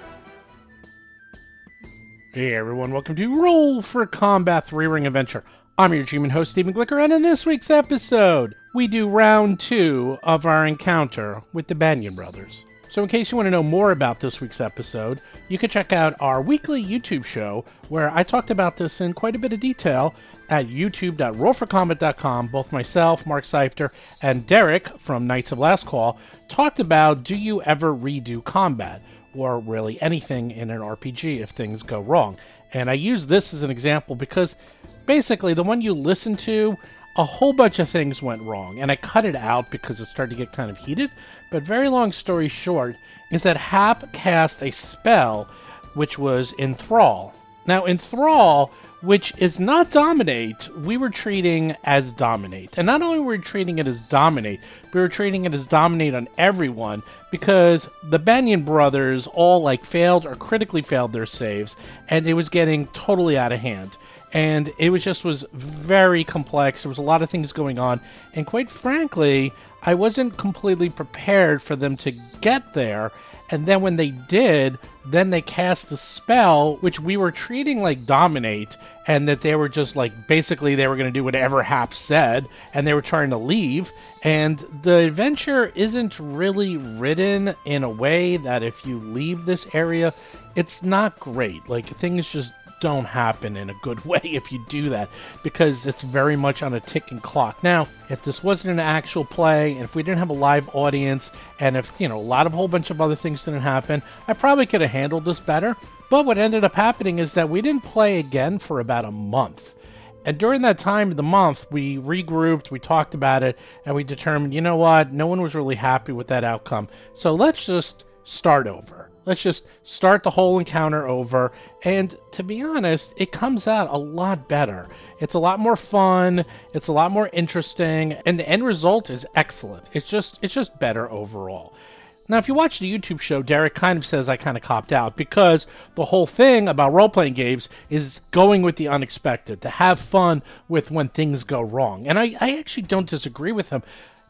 Hey everyone, welcome to Roll for Combat 3 Ring Adventure. I'm your GM and host, Stephen Glicker, and in this week's episode, we do round two of our encounter with the Banyan Brothers. So, in case you want to know more about this week's episode, you can check out our weekly YouTube show where I talked about this in quite a bit of detail at youtube.rollforcombat.com. Both myself, Mark Seifter, and Derek from Knights of Last Call talked about do you ever redo combat? or really anything in an RPG if things go wrong. And I use this as an example because basically the one you listen to, a whole bunch of things went wrong. And I cut it out because it started to get kind of heated. But very long story short is that Hap cast a spell which was enthrall. Now, enthrall, which is not dominate, we were treating as dominate. And not only were we treating it as dominate, we were treating it as dominate on everyone because the Banyan brothers all like failed or critically failed their saves, and it was getting totally out of hand. And it was just was very complex. There was a lot of things going on, and quite frankly, I wasn't completely prepared for them to get there. And then when they did, then they cast the spell, which we were treating like dominate, and that they were just like basically they were going to do whatever Hap said, and they were trying to leave. And the adventure isn't really written in a way that if you leave this area, it's not great. Like things just don't happen in a good way if you do that because it's very much on a ticking clock. Now, if this wasn't an actual play and if we didn't have a live audience and if, you know, a lot of whole bunch of other things didn't happen, I probably could have handled this better. But what ended up happening is that we didn't play again for about a month. And during that time of the month, we regrouped, we talked about it, and we determined, you know what, no one was really happy with that outcome. So let's just start over. Let's just start the whole encounter over. And to be honest, it comes out a lot better. It's a lot more fun, it's a lot more interesting, and the end result is excellent. It's just it's just better overall. Now, if you watch the YouTube show, Derek kind of says I kind of copped out because the whole thing about role playing games is going with the unexpected, to have fun with when things go wrong. And I, I actually don't disagree with him,